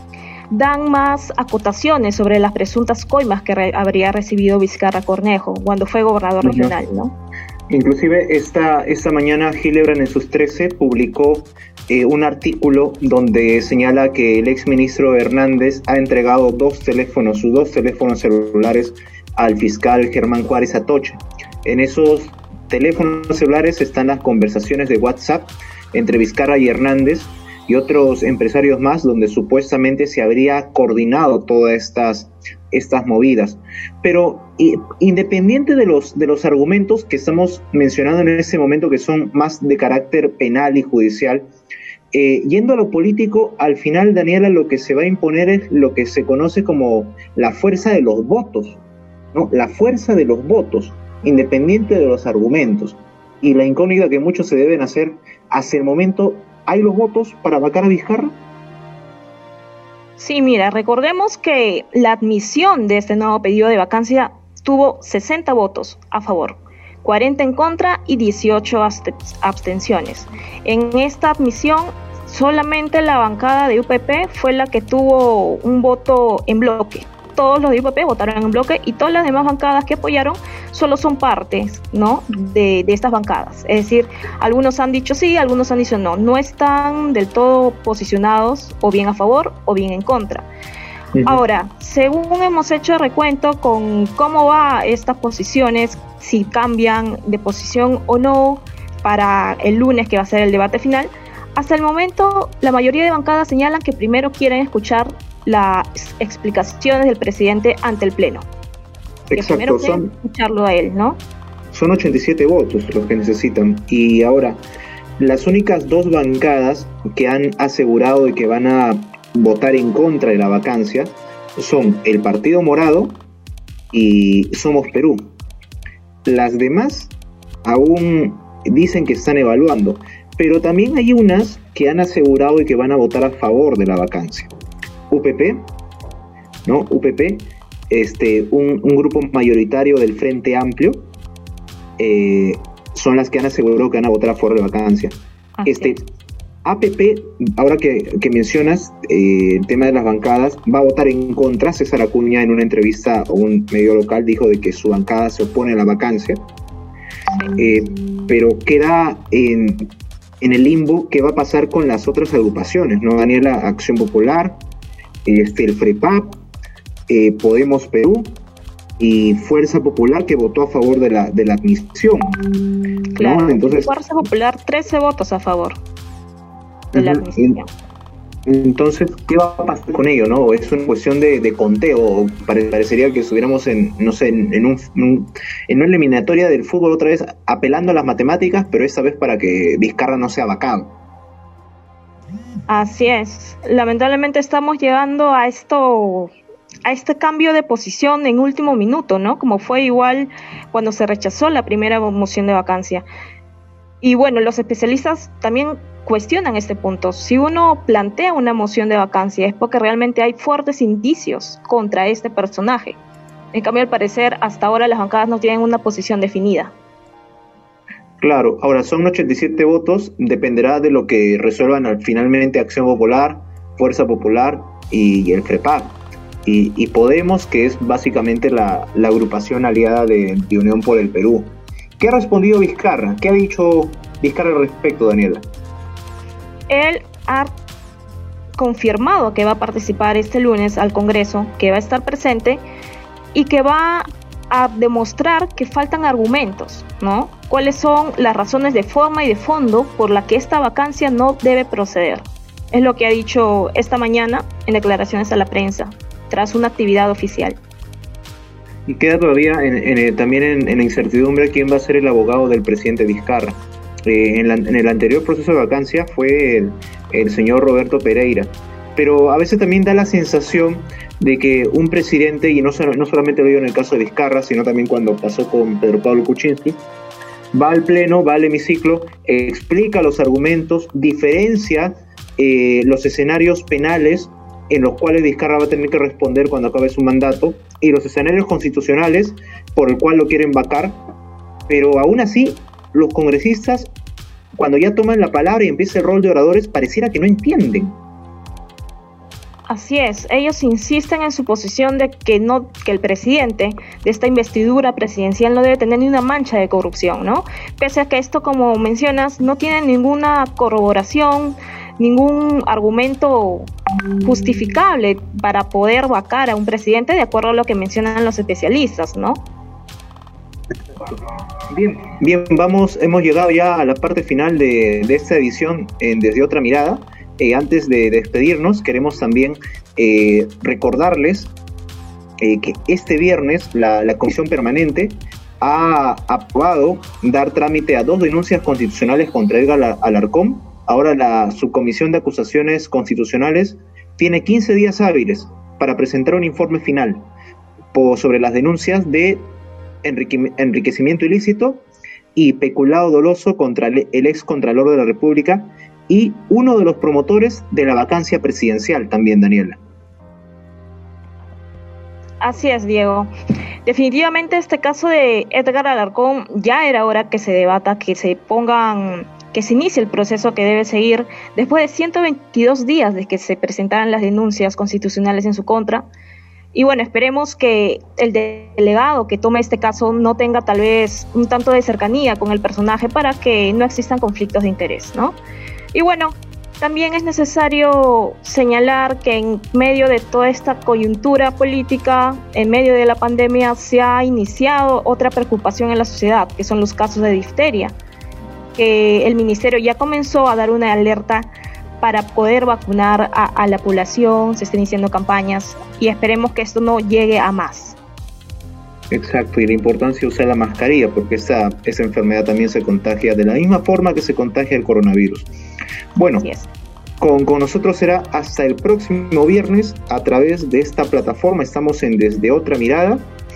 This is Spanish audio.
dan más acotaciones sobre las presuntas coimas que habría recibido Vizcarra Cornejo cuando fue gobernador regional, ¿no? Inclusive esta, esta mañana Gilebran en sus 13 publicó eh, un artículo donde señala que el exministro Hernández ha entregado dos teléfonos, sus dos teléfonos celulares al fiscal Germán Juárez Atoche. En esos teléfonos celulares están las conversaciones de WhatsApp entre Vizcarra y Hernández y otros empresarios más donde supuestamente se habría coordinado todas estas, estas movidas. Pero independiente de los, de los argumentos que estamos mencionando en este momento que son más de carácter penal y judicial, eh, yendo a lo político, al final, Daniela, lo que se va a imponer es lo que se conoce como la fuerza de los votos, ¿no? La fuerza de los votos, independiente de los argumentos. Y la incógnita que muchos se deben hacer, hacia el momento, ¿hay los votos para vacar a Vizcarra? Sí, mira, recordemos que la admisión de este nuevo pedido de vacancia tuvo 60 votos a favor, 40 en contra y 18 abstenciones. En esta admisión, solamente la bancada de UPP fue la que tuvo un voto en bloque. Todos los de UPP votaron en bloque y todas las demás bancadas que apoyaron solo son partes ¿no? de, de estas bancadas. Es decir, algunos han dicho sí, algunos han dicho no. No están del todo posicionados o bien a favor o bien en contra. Ahora, según hemos hecho recuento con cómo va estas posiciones, si cambian de posición o no para el lunes que va a ser el debate final, hasta el momento la mayoría de bancadas señalan que primero quieren escuchar las explicaciones del presidente ante el Pleno. Que primero quieren escucharlo a él, ¿no? Son 87 votos los que necesitan. Y ahora, las únicas dos bancadas que han asegurado de que van a votar en contra de la vacancia son el Partido Morado y Somos Perú. Las demás aún dicen que están evaluando, pero también hay unas que han asegurado y que van a votar a favor de la vacancia. UPP, ¿no? UPP, este, un, grupo mayoritario del Frente Amplio, eh, son las que han asegurado que van a votar a favor de la vacancia. este, APP, ahora que, mencionas eh, el tema de las bancadas, va a votar en contra. César Acuña en una entrevista a un medio local dijo de que su bancada se opone a la vacancia. Eh, pero queda en, el limbo qué va a pasar con las otras agrupaciones, ¿no? Daniela, Acción Popular, este, el FREPAP, eh, Podemos Perú y Fuerza Popular que votó a favor de la, de la admisión. Claro, Entonces, Fuerza Popular, 13 votos a favor. Entonces, ¿qué va a pasar con ello? no Es una cuestión de, conteo. Parecería que estuviéramos en, no sé, en, un, en una eliminatoria del fútbol otra vez apelando a las matemáticas, pero esta vez para que Vizcarra no sea vacado. Así es. Lamentablemente estamos llegando a esto a este cambio de posición en último minuto, ¿no? Como fue igual cuando se rechazó la primera moción de vacancia. Y bueno, los especialistas también cuestionan este punto. Si uno plantea una moción de vacancia es porque realmente hay fuertes indicios contra este personaje. En cambio, al parecer, hasta ahora las bancadas no tienen una posición definida. Claro, ahora son 87 votos, dependerá de lo que resuelvan finalmente Acción Popular, Fuerza Popular y el FREPAC. y, Podemos, que es básicamente la, agrupación aliada de, Unión por el Perú. ¿Qué ha respondido Vizcarra? ¿Qué ha dicho Vizcarra al respecto, Daniela? Él ha confirmado que va a participar este lunes al Congreso, que va a estar presente y que va a demostrar que faltan argumentos, ¿no? ¿Cuáles son las razones de forma y de fondo por la que esta vacancia no debe proceder? Es lo que ha dicho esta mañana en declaraciones a la prensa tras una actividad oficial. Y queda todavía también en, la incertidumbre quién va a ser el abogado del presidente Vizcarra. Eh, en, el anterior proceso de vacancia fue el, señor Roberto Pereira, pero a veces también da la sensación de que un presidente, y no, no solamente lo digo en el caso de Vizcarra, sino también cuando pasó con Pedro Pablo Kuczynski, va al pleno, va al hemiciclo, explica los argumentos, diferencia eh, los escenarios penales en los cuales Vizcarra va a tener que responder cuando acabe su mandato, y los escenarios constitucionales por el cual lo quieren vacar, pero aún así los congresistas, cuando ya toman la palabra y empieza el rol de oradores, pareciera que no entienden. Así es, ellos insisten en su posición de que no que el presidente de esta investidura presidencial no debe tener ni una mancha de corrupción, ¿no? Pese a que esto, como mencionas, no tiene ninguna corroboración, ningún argumento justificable para poder vacar a un presidente de acuerdo a lo que mencionan los especialistas, ¿no? Bien, bien, vamos, hemos llegado ya a la parte final de, esta edición en Desde Otra Mirada. Eh, antes de despedirnos, queremos también eh, recordarles eh, que este viernes la, Comisión Permanente ha aprobado dar trámite a dos denuncias constitucionales contra Edgar Alarcón Ahora la Subcomisión de Acusaciones Constitucionales tiene 15 días hábiles para presentar un informe final sobre las denuncias de enriquecimiento ilícito y peculado doloso contra el ex Contralor de la República y uno de los promotores de la vacancia presidencial también, Daniela. Así es, Diego. Definitivamente este caso de Edgar Alarcón ya era hora que se debata, que se pongan que se inicie el proceso que debe seguir después de 122 días de que se presentaran las denuncias constitucionales en su contra. Y bueno, esperemos que el delegado que tome este caso no tenga tal vez un tanto de cercanía con el personaje para que no existan conflictos de interés, ¿no? Y bueno, también es necesario señalar que en medio de toda esta coyuntura política, en medio de la pandemia, se ha iniciado otra preocupación en la sociedad, que son los casos de difteria que el ministerio ya comenzó a dar una alerta para poder vacunar a, la población, se están iniciando campañas y esperemos que esto no llegue a más. Exacto, y la importancia de usar la mascarilla, porque esa, esa enfermedad también se contagia de la misma forma que se contagia el coronavirus. Bueno, con, con, nosotros será hasta el próximo viernes a través de esta plataforma. Estamos en Desde Otra Mirada